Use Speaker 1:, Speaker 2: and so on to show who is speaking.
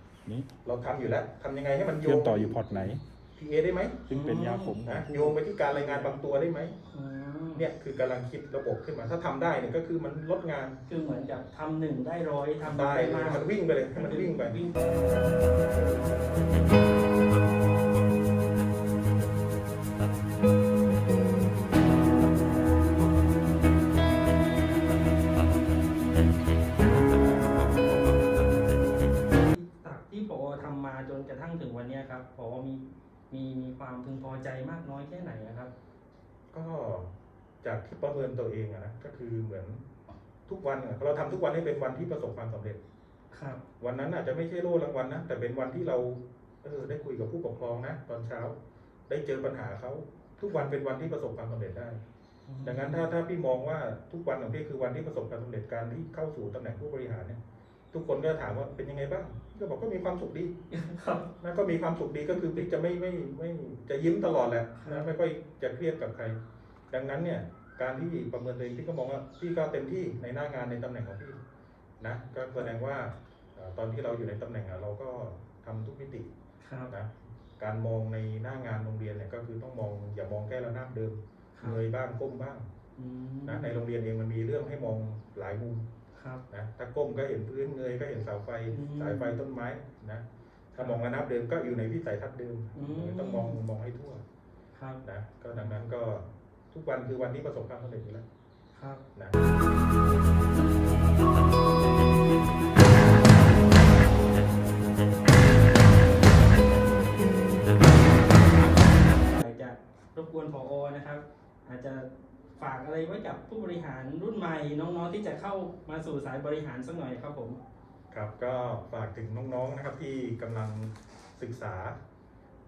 Speaker 1: นี้
Speaker 2: เราทำอยู่แล้วทำยังไงให้มันโย
Speaker 1: เชื่อม
Speaker 2: ง
Speaker 1: ต่ออยู่พอร์ตไหน
Speaker 2: PA ได้ไหม
Speaker 1: ซึ่งเป็นยาผมของ
Speaker 2: นะ
Speaker 1: ผู้
Speaker 2: โยงไปที่การรายงานบางตัวได้ไหม
Speaker 3: อืม
Speaker 2: เนี่ยคือกำลังคิดระบบขึ้นมาถ้าทำได้เนี่ยก็คือมันลดงาน
Speaker 3: คือเหมือนกับทำหนึ่งได้ร้อยทำ
Speaker 2: ได้
Speaker 3: ได้
Speaker 2: เลย
Speaker 3: มาก
Speaker 2: มันวิ่งไปเลยให้มันวิ่งไป
Speaker 3: วิ่งจากที่พอทำมาจนกระทั่งถึงวันเนี้ยครับพอมี มีมีความพึงพอใจมากน้อยแค่ไหนอะครับ
Speaker 2: ก็จากที่ประเมินตัวเองอะนะก็คือเหมือนทุกวันอะเราทำทุกวันให้เป็นวันที่ประสบความสำเร็จ
Speaker 3: ครับ
Speaker 2: วันนั้นอาจจะไม่ใช่โล่รางวัลนะแต่เป็นวันที่เราเออได้คุยกับผู้ปกครองนะตอนเช้า ได้เจอปัญหาเขาทุกวันเป็นวันที่ประสบความสำเร็จได้ ดังนั้นถ้าถ้าพี่มองว่าทุกวันของพี่คือวันที่ประสบความสำเร็จการที่เข้าสู่ตำแหน่งผู้บริหารเนี่ย ทุกคนก็ถามว่าเป็นยังไงบ้างพี่ ก็บอกก็มีความสุขดี
Speaker 3: ครับ
Speaker 2: นะก็มีความสุขดีก็คือพี่จะไม่ไม่ไม่จะยิ้มตลอดแหละ
Speaker 3: ครั
Speaker 2: นะ
Speaker 3: บ
Speaker 2: ไม่ค่อยจะเครียดกับใคร ดังนั้นเนี่ย การที่ประเมินตัวเองพี่ก็มองว่าพี่ก็เต็มที่ในหน้างานในตำแหน่งของพี่นะก็แสดงว่าเอ่อตอนที่เราอยู่ในตำแหน่งอะเราก็ทำทุกมิติ
Speaker 3: ครับ
Speaker 2: นะการมองในหน้างานโรงเรียนเนี่ยก็คือต้องมองอย่ามองแค่ระนาบเดิม
Speaker 3: ครับ
Speaker 2: เงยบ้างก้มบ้าง
Speaker 3: อืม
Speaker 2: นะในโรงเรียนเองมันมีเรื่องให้มองหลายมุม
Speaker 3: ครับ
Speaker 2: นะถ้าก้มก็เห็นพื้นเงยก็เห็นเสาไฟ
Speaker 3: อืม
Speaker 2: สายไฟต้นไม้นะถ้ามองระนาบเดิมก็อยู่ในวิสัยทัศน์เดิม
Speaker 3: อืม
Speaker 2: ต้องมองมองให้ทั่ว
Speaker 3: ครับ
Speaker 2: นะก็ดังนั้นก็ทุกวันคือวันที่ประสบความสำเร็จอยู่แล้ว
Speaker 3: ครับ
Speaker 2: นะ
Speaker 3: อยากจะรบกวนพอนะครับ อาจจะ ฝากอะไรไว้กับผู้บริหารรุ่นใหม่น้องๆที่จะเข้ามาสู่สายบริหารสักหน่อยครับผม
Speaker 2: ครับก็ฝากถึงน้องๆนะครับที่กำลังศึกษา